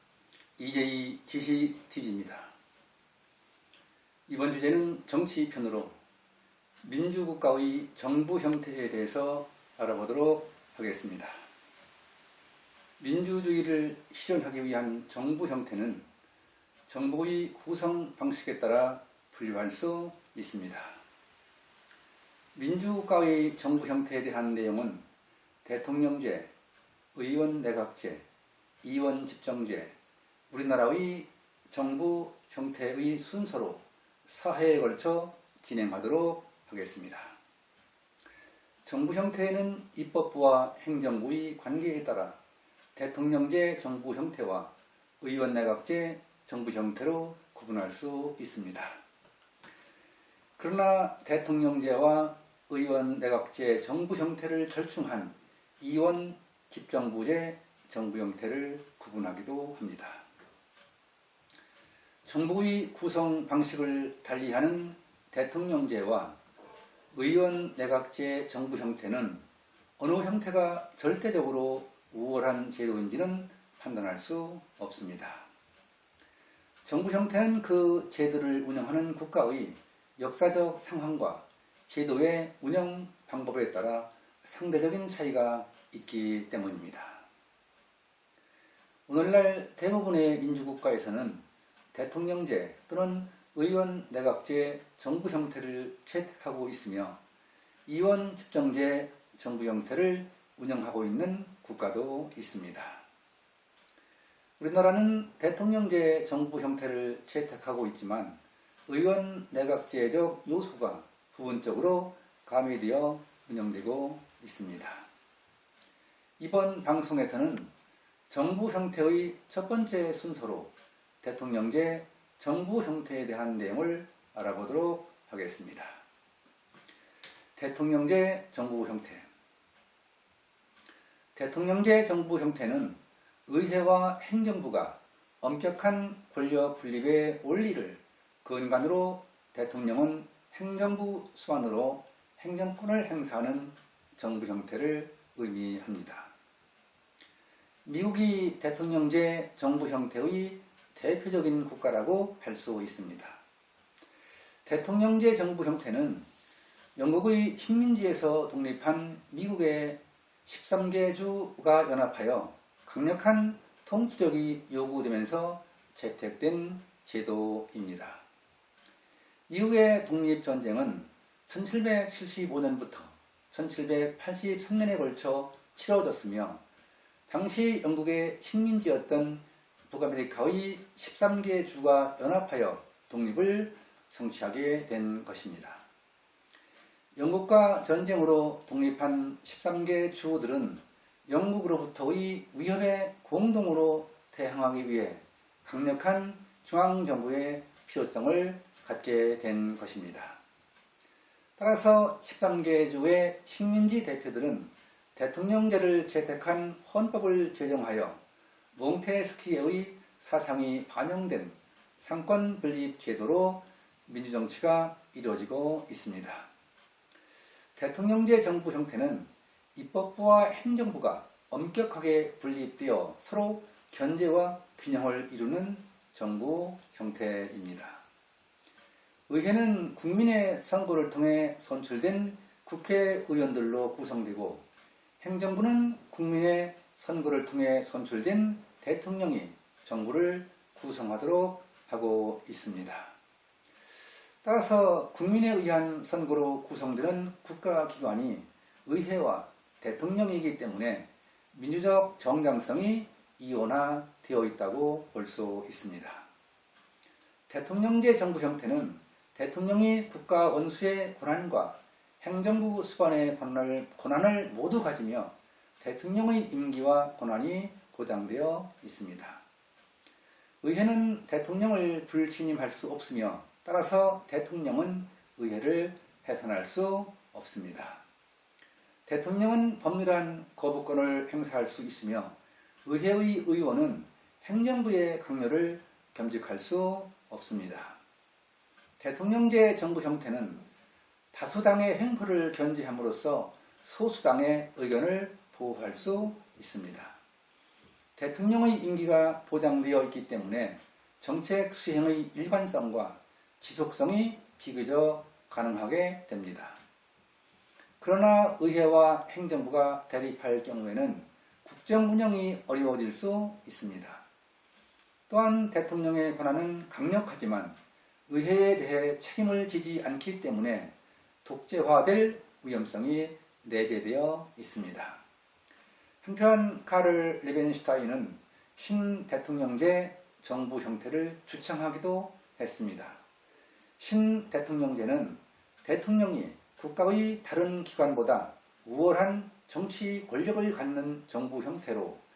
이재희 지시TV입니다. 이번 주제는 정치편으로 민주국가의 정부 형태에 대해서 알아보도록 하겠습니다. 민주주의를 실현하기 위한 정부 형태는 정부의 구성 방식에 따라 분류할 수 있습니다. 민주국가의 정부 형태에 대한 내용은 대통령제, 의원 내각제, 이원 집정제, 우리나라의 정부 형태의 순서로 사회에 걸쳐 진행하도록 하겠습니다. 정부 형태에는 입법부와 행정부의 관계에 따라 대통령제 정부 형태와 의원 내각제 정부 형태로 구분할 수 있습니다. 그러나 대통령제와 의원 내각제 정부 형태를 절충한 이원 집정부제 정부 형태를 구분하기도 합니다. 정부의 구성 방식을 달리하는 대통령제와 의원 내각제 정부 형태는 어느 형태가 절대적으로 우월한 제도인지는 판단할 수 없습니다. 정부 형태는 그 제도를 운영하는 국가의 역사적 상황과 제도의 운영 방법에 따라 상대적인 차이가 있기 때문입니다. 오늘날 대부분의 민주국가에서는 대통령제 또는 의원 내각제 정부 형태를 채택하고 있으며 이원 집정제 정부 형태를 운영하고 있는 국가도 있습니다. 우리나라는 대통령제 정부 형태를 채택하고 있지만 의원 내각제적 요소가 부분적으로 가미되어 운영되고 있습니다. 이번 방송에서는 정부 형태의 첫 번째 순서로 대통령제 정부 형태에 대한 내용을 알아보도록 하겠습니다. 대통령제 정부 형태 대통령제 정부 형태는 의회와 행정부가 엄격한 권력 분립의 원리를 근간으로 대통령은 행정부 수반으로 행정권을 행사하는 정부 형태를 의미합니다. 미국이 대통령제 정부 형태의 대표적인 국가라고 할 수 있습니다. 대통령제 정부 형태는 영국의 식민지에서 독립한 미국의 13개 주가 연합하여 강력한 통치력이 요구되면서 채택된 제도입니다. 미국의 독립전쟁은 1775년부터 1783년에 걸쳐 치러졌으며 당시 영국의 식민지였던 북아메리카의 13개 주가 연합하여 독립을 성취하게 된 것입니다. 영국과 전쟁으로 독립한 13개 주들은 영국으로부터의 위협에 공동으로 대항하기 위해 강력한 중앙정부의 필요성을 갖게 된 것입니다. 따라서 13개 주의 식민지 대표들은 대통령제를 채택한 헌법을 제정하여 몽테스키에의 사상이 반영된 상권 분립 제도로 민주정치가 이루어지고 있습니다. 대통령제 정부 형태는 입법부와 행정부가 엄격하게 분립되어 서로 견제와 균형을 이루는 정부 형태입니다. 의회는 국민의 선거를 통해 선출된 국회의원들로 구성되고 행정부는 국민의 선거를 통해 선출된 대통령이 정부를 구성하도록 하고 있습니다. 따라서 국민에 의한 선거로 구성되는 국가기관이 의회와 대통령이기 때문에 민주적 정당성이 이원화되어 있다고 볼 수 있습니다. 대통령제 정부 형태는 대통령이 국가 원수의 권한과 행정부 수반의 권한을, 권한을 모두 가지며 대통령의 임기와 권한이 보장되어 있습니다. 의회는 대통령을 불신임할 수 없으며 따라서 대통령은 의회를 해산할 수 없습니다. 대통령은 법률한 거부권을 행사할 수 있으며 의회의 의원은 행정부의 강요를 겸직할 수 없습니다. 대통령제 정부 형태는 다수당의 횡포를 견제함으로써 소수당의 의견을 보호할 수 있습니다. 대통령의 임기가 보장되어 있기 때문에 정책 수행의 일관성과 지속성이 비교적 가능하게 됩니다. 그러나 의회와 행정부가 대립할 경우에는 국정 운영이 어려워질 수 있습니다. 또한 대통령의 권한은 강력하지만 의회에 대해 책임을 지지 않기 때문에 독재화될 위험성이 내재되어 있습니다. 한편 카를 레벤슈타인은 신대통령제 정부 형태를 주창하기도 했습니다. 신대통령제는 대통령이 국가의 다른 기관보다 우월한 정치 권력을 갖는 정부 형태로